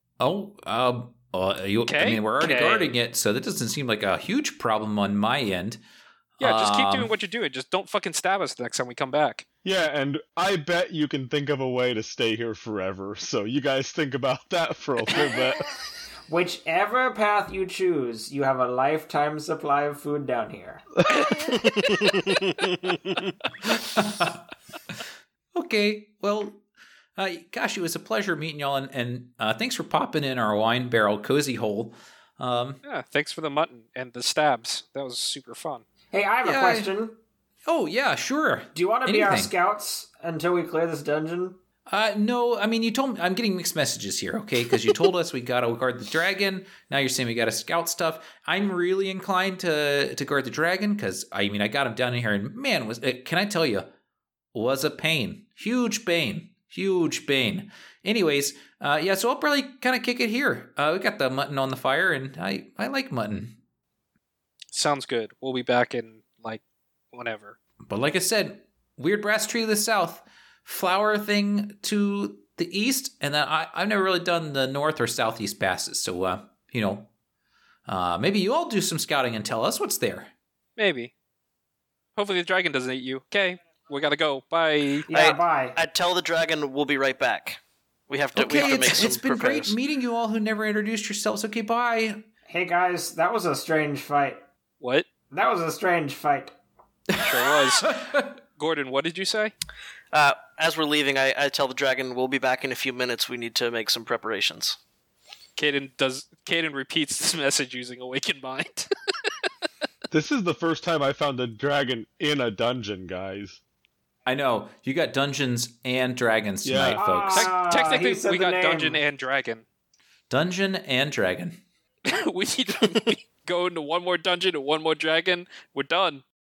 Oh, um, uh, you, I Okay, mean, we're already okay. guarding it, so that doesn't seem like a huge problem on my end. Yeah, just keep Um, doing what you're doing. Just don't fucking stab us the next time we come back. Yeah, and I bet you can think of a way to stay here forever. So you guys think about that for a little bit. Whichever path you choose, you have a lifetime supply of food down here. Okay, well, uh, gosh, it was a pleasure meeting y'all, and, and uh, thanks for popping in our wine barrel cozy hole. Um, Yeah, thanks for the mutton and the stabs. That was super fun. Hey, I have Yeah, a I- question. oh yeah, sure. Do you want to be our Anything. scouts until we clear this dungeon? Uh, no, I mean you told me I'm getting mixed messages here, okay? Because you told us we gotta guard the dragon. Now you're saying we gotta scout stuff. I'm really inclined to to guard the dragon because I mean I got him down in here and man was uh, can I tell you was a pain, huge pain, huge pain. Anyways, uh, yeah, so I'll probably kind of kick it here. Uh, we got the mutton on the fire and I I like mutton, Sounds good. We'll be back in like whenever. but like I said, weird brass tree to the south, flower thing to the east, and then I, I've never really done the north or southeast passes. So, uh, you know, uh, maybe you all do some scouting and tell us what's there. Maybe. Hopefully the dragon doesn't eat you. Okay, we gotta go. Bye. Yeah, I- bye. I tell the dragon we'll be right back. We have to. we Okay, have to make it's, some it's been repairs. great meeting you all who never introduced yourselves. Okay, bye. Hey guys, that was a strange fight. What? That was a strange fight. Sure was. Gordon, what did you say? Uh, as we're leaving, I, I tell the dragon we'll be back in a few minutes. We need to make some preparations. Caden does. Caden repeats this message using awakened mind. This is the first time I found a dragon in a dungeon, guys. I know you got dungeons and dragons Yeah. tonight, folks. Tec- Ah, he technically, said we the got name. dungeon and dragon. Dungeon and dragon. we need to go into one more dungeon and one more dragon. We're done.